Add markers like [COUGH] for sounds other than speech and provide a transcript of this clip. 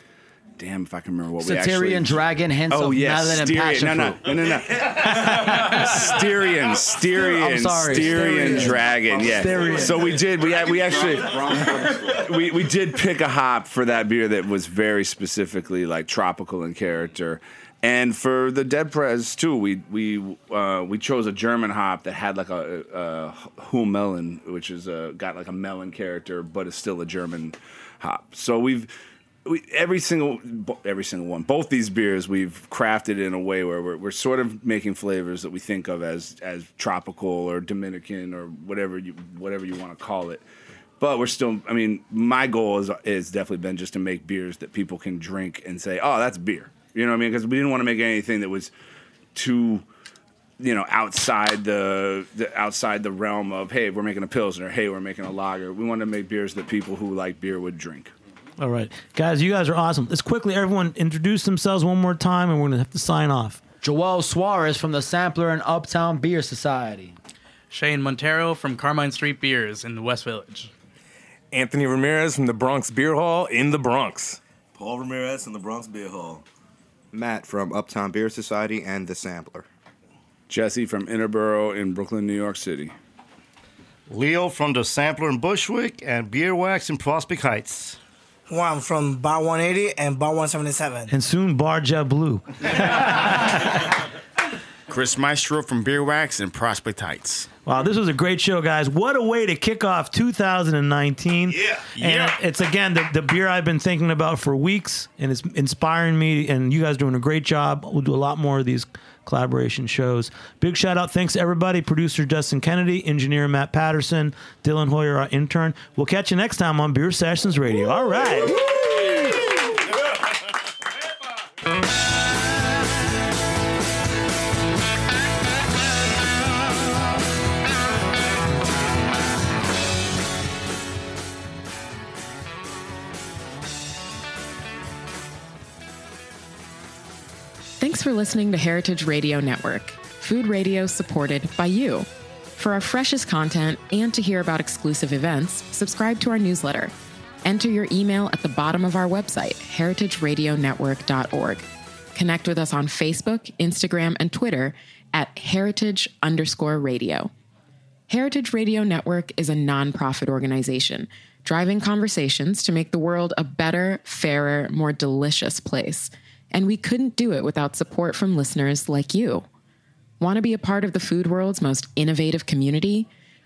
damn, if I can remember what we actually. Styrian dragon hints Oh of yes, melon and passion No, no, fruit. no, no, no. Styrian, Styrian, I'm sorry, Styrian Styrian. dragon. Yeah. Styrian. So we did. We we actually we we did pick a hop for that beer that was very specifically like tropical in character. And for the Dead Prez too, we we uh, we chose a German hop that had like a, a Huell Melon, which is a, got like a melon character, but is still a German hop. So we've we, every single every single one, both these beers, we've crafted in a way where we're, we're sort of making flavors that we think of as as tropical or Dominican or whatever you whatever you want to call it. But we're still. I mean, my goal is is definitely been just to make beers that people can drink and say, "Oh, that's beer." You know what I mean? Because we didn't want to make anything that was too you know outside the, the outside the realm of hey we're making a pilsner hey we're making a lager we wanted to make beers that people who like beer would drink All right, guys, you guys are awesome. Let's quickly everyone introduce themselves one more time, and we're gonna have to sign off. Joel Suarez from the Sampler and Uptown Beer Society. Shane Monteiro from Carmine Street Beers in the West Village. Anthony Ramirez from the Bronx Beer Hall in the Bronx. Paul Ramirez in the Bronx Beer Hall. Matt from Uptown Beer Society and The Sampler. jesse from interboro in brooklyn new york city Leo from the Sampler in Bushwick and BierWax in Prospect Heights. Juan from Bar 180 and Bar 177. And soon Bar Jet Blue. [LAUGHS] Chris Maestro from BierWax in Prospect Heights. Wow, this was a great show, guys. What a way to kick off 2019. Yeah. And Yeah. it's again the, the beer I've been thinking about for weeks, and it's inspiring me. And you guys doing a great job. We'll do a lot more of these collaboration shows. Big shout out. Thanks everybody. Producer Justin Kennedy, engineer Matt Patterson, Dylan Hoyer, our intern. We'll catch you next time on Beer Sessions Radio. All right. For listening to Heritage Radio Network, food radio supported by you. For our freshest content and to hear about exclusive events, subscribe to our newsletter. Enter your email at the bottom of our website, heritageradionetwork.org. Connect with us on Facebook, Instagram, and Twitter at heritage underscore radio. Heritage Radio Network is a nonprofit organization driving conversations to make the world a better, fairer, more delicious place. And we couldn't do it without support from listeners like you. Want to be a part of the food world's most innovative community?